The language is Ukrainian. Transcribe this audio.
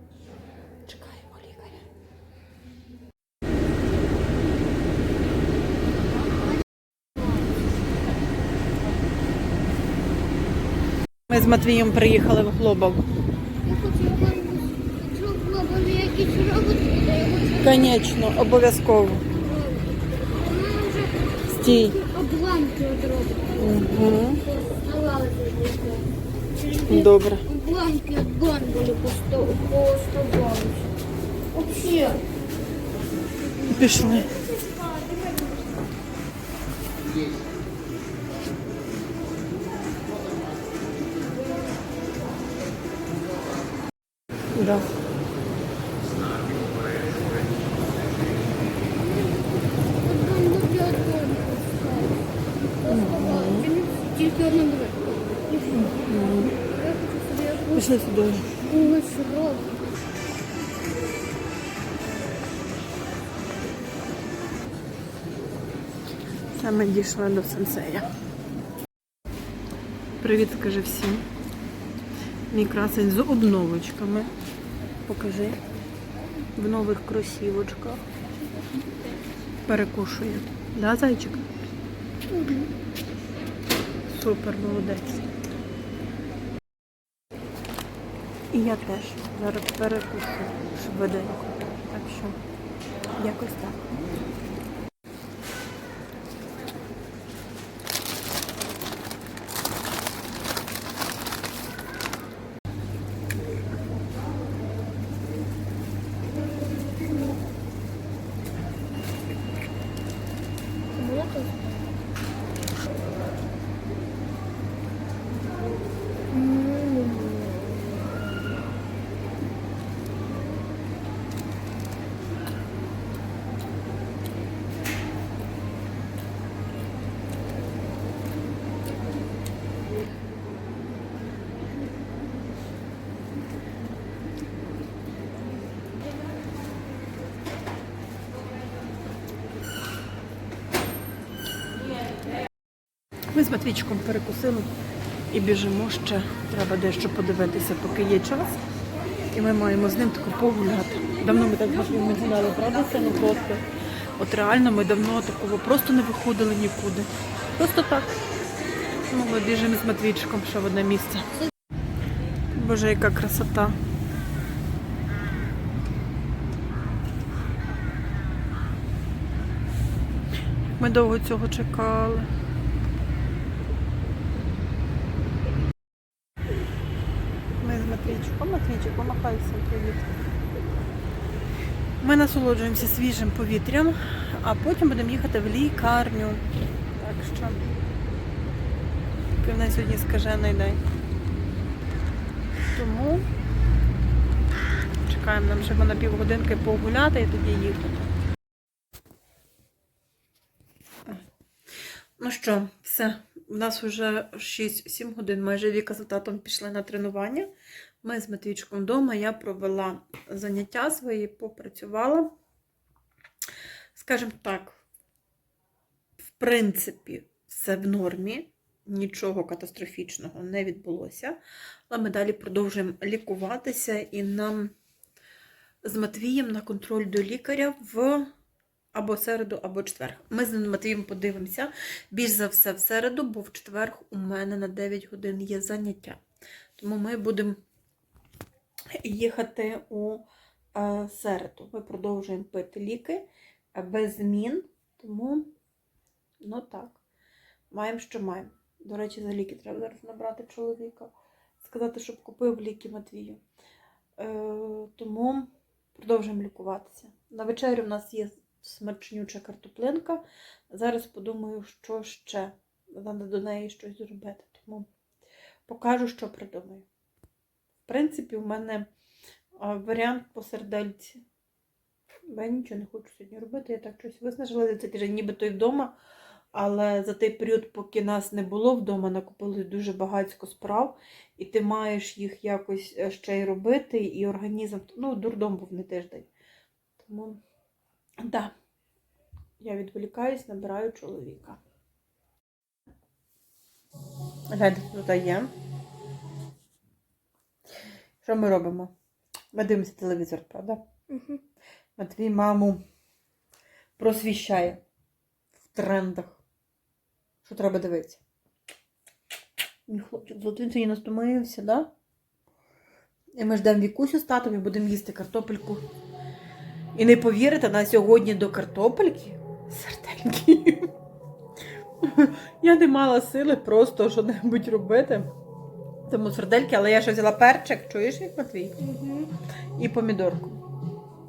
Чекаємо лікаря. Ми з Матвієм приїхали в Глобал. Я хочу Звісно, обов'язково. вже Стій. Обламки от робить. Угу. Ставали тут. Добре. Обламки от бомбили по 100 по 100 бомбів. Вообще. Пішли. Да. От бомбики от бомбів. Тільки одна буде. Я хочу собі якусь Пішли сюди. Це ми дійшли до сенсея. Привіт, скажи всім. Мій красень з обновочками. Покажи. В нових кросівочках. Перекушує. Да, зайчик? Супер, молодець. І я теж зараз перекушу швиденько. Так що якось так. Молоко. Ми з Матвійчиком перекусили і біжимо ще. Треба дещо подивитися, поки є час. І ми маємо з ним таку погуляти. Давно ми так не гуляли, правда, це ну просто. От реально ми давно такого просто не виходили нікуди. Просто так. Ну, ми біжимо з Матвійчиком ще в одне місце. Боже, яка красота. Ми довго цього чекали. Ми з Матвійчиком, Матвійчик, привіт. Ми насолоджуємося свіжим повітрям, а потім будемо їхати в лікарню. Так що в нас сьогодні скажений день. Тому чекаємо нам ще на півгодинки погуляти і тоді їхати. Ну що, все. У нас вже 6-7 годин. Майже Віка з татом пішли на тренування. Ми з Матвійчиком вдома. Я провела заняття свої, попрацювала. Скажімо так, в принципі, все в нормі. Нічого катастрофічного не відбулося. Але ми далі продовжуємо лікуватися і нам з Матвієм на контроль до лікаря в або середу, або четвер. Ми з Матвієм подивимося. Більш за все в середу, бо в четвер у мене на 9 годин є заняття. Тому ми будемо їхати у е, середу. Ми продовжуємо пити ліки е, без змін. Тому, ну так, маємо, що маємо. До речі, за ліки треба зараз набрати чоловіка. Сказати, щоб купив ліки Матвію. Е, тому продовжуємо лікуватися. На вечерю в нас є смачнюча картоплинка. Зараз подумаю, що ще. Треба до неї щось зробити. Тому покажу, що придумаю. В принципі, у мене варіант по сердельці. Я нічого не хочу сьогодні робити. Я так щось виснажила цей тиждень, нібито й вдома. Але за той період, поки нас не було вдома, накопилось дуже багатько справ, і ти маєш їх якось е, ще й робити, і організм, ну, дурдом був не тиждень. Тому, так, да, я відволікаюсь, набираю чоловіка. Що тут є. Що ми робимо? Ми дивимося телевізор, правда? Угу. Матвій маму просвіщає в трендах. Що треба дивитися? Мій хлопчик золотий сьогодні настомився, да? І ми ждемо Вікусю з татом і будемо їсти картопельку. І не повірите, на сьогодні до картопельки серденькі. Я не мала сили просто що-небудь робити. Тому сердельки, але я ще взяла перчик, чуєш як Матвій? Угу. І помідорку.